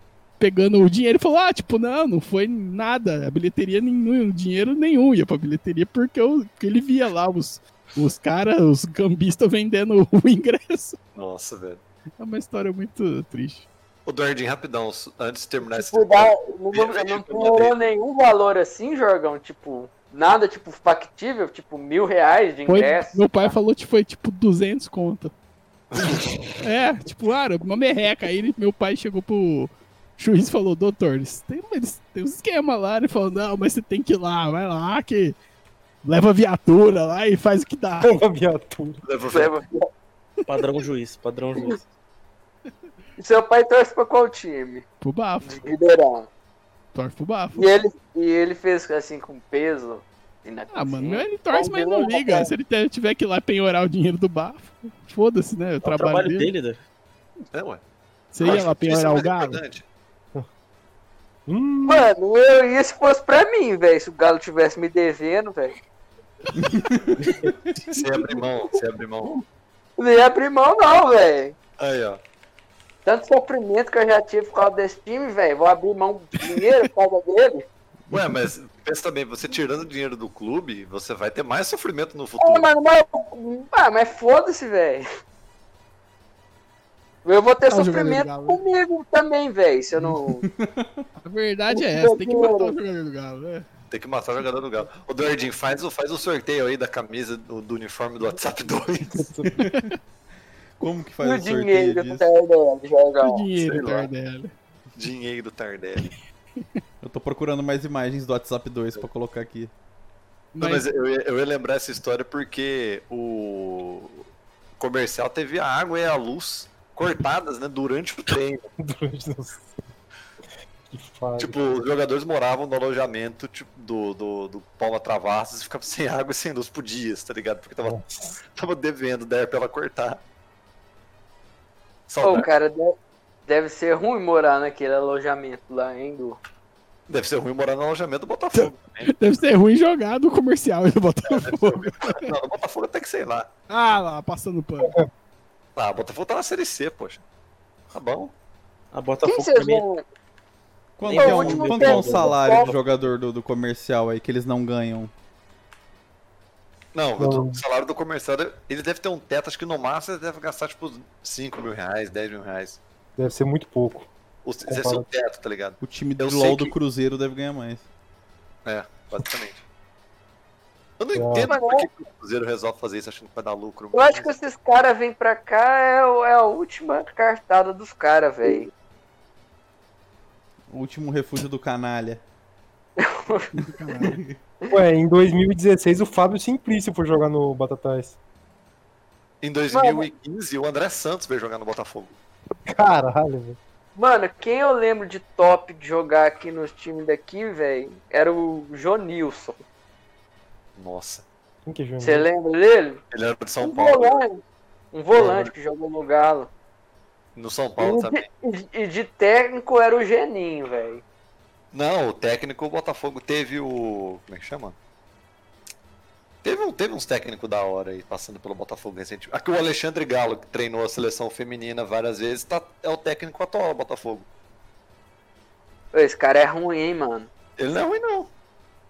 pegando o dinheiro. Ele falou, ah, tipo, não, não foi nada, a bilheteria nenhum, dinheiro nenhum ia pra bilheteria, porque, eu, porque ele via lá os, os caras, os gambistas vendendo o ingresso. Nossa, velho. É uma história muito triste. Ô, Duardinho, rapidão, antes de terminar esse. Tipo, dá, não, não, não demorou nenhum valor assim, Jorgão, tipo, nada tipo factível, tipo mil reais de Foi, ingresso. meu pai falou que foi tipo 200 conto. é, tipo, cara, uma merreca. Aí ele- meu pai chegou pro juiz e falou: Doutor, eles têm, eles têm uns esquema lá. Ele falou: Não, mas você tem que ir lá, vai lá que leva a viatura lá e faz o que dá. Porra, viatura. Leva- Leva- Padrão juiz, padrão juiz. E seu pai torce pra qual time? Pro bafo, De Ribeirão. torce pro bafo. E ele, e ele fez assim com peso. assim, na Ah, mano, cozinha. ele torce, mas não liga. Se ele te- tiver que ir lá penhorar o dinheiro do bafo, foda-se, né? O É o trabalho, trabalho dele. dele, né? É, ué. Você ia lá Isso é penhorar o mais galo? importante. Hum, Mano, eu ia se fosse pra mim, velho. Se o Galo tivesse me devendo, velho. Você abre mão, você abre mão. Eu Não ia abrir mão, não, velho. Aí, ó. Tanto sofrimento que eu já tive por causa desse time, velho. Vou abrir mão de dinheiro por causa dele. Ué, mas pensa bem, você tirando o dinheiro do clube, você vai ter mais sofrimento no Ah, futuro. mano, mas, ah, mas foda-se, velho. Eu vou ter Tá Ah, o jogador do sofrimento né? Galo. comigo também, velho. Se eu não. A verdade é essa, tem que matar o jogador do galo, né? Tem que matar o jogador do Galo. Ô, Duardinho, faz o, faz o sorteio aí da camisa, do, do uniforme do WhatsApp 2. Como que faz o o sorteio dinheiro disso? do Tardelli, O Jorgão. sei dinheiro, lá. Tardelli. Dinheiro do Tardelli. Eu tô procurando mais imagens do WhatsApp 2 pra colocar aqui. Não, Mas- mas eu ia, eu ia lembrar essa história porque o comercial teve a água e a luz cortadas, né, durante o treino. que falha. Tipo, os jogadores moravam no alojamento tipo, do, do, do Palma Travassos e ficavam sem água e sem luz por dias, tá ligado? Porque tava, tava devendo, daí é pra ela cortar. Ô, Saudade. cara, deve, deve ser ruim morar naquele alojamento lá, hein, Du? Deve ser ruim morar no alojamento do Botafogo. Deve ser ruim jogar no comercial do Botafogo. Não, no Botafogo até que sei lá. Ah, lá, passando pano. Ah, o Botafogo tá na Série C, poxa. Tá bom. A Quem Botafogo vocês pra mim. vão Quanto Então, que é um, último quanto que é um ponto. salário do jogador do, do comercial aí que eles não ganham? Não, eu tô- Não. o salário do comercial, deve- ele deve ter um teto, acho que no máximo ele deve gastar tipo 5 mil reais, 10 mil reais. Deve ser muito pouco. Ou se- Esse é o teto, tá ligado? O time de Eu sei LOL do que- Cruzeiro deve ganhar mais. É, basicamente. Eu não Ó. entendo por que que o Cruzeiro resolve fazer isso achando que vai dar lucro. é. Eu acho que esses caras vêm pra cá, é, o- é a última cartada dos caras, velho. O último refúgio do canalha. Ué, em 2016 o Fábio Simplício foi jogar no Batatais. assim, Em 2015, o André Santos veio jogar no Botafogo. Caralho, velho. Mano, quem eu lembro de top de jogar aqui nos times daqui, velho, era o Jonilson. Nossa. Quem que é Júnior? Você Uhum. lembra dele? Ele era de São Um Paulo. Uhum. volante. Um volante que jogou no Galo. No São Paulo também. E, e de técnico era o Geninho, velho. Não, o técnico do Botafogo teve o. Como é que chama? Teve, um, teve uns técnicos da hora aí passando pelo Botafogo recentemente. Aqui o Alexandre Galo, que treinou a seleção feminina várias vezes, tá, é o técnico atual do Botafogo. Esse cara é ruim, hein, mano. Ele não é ruim, não.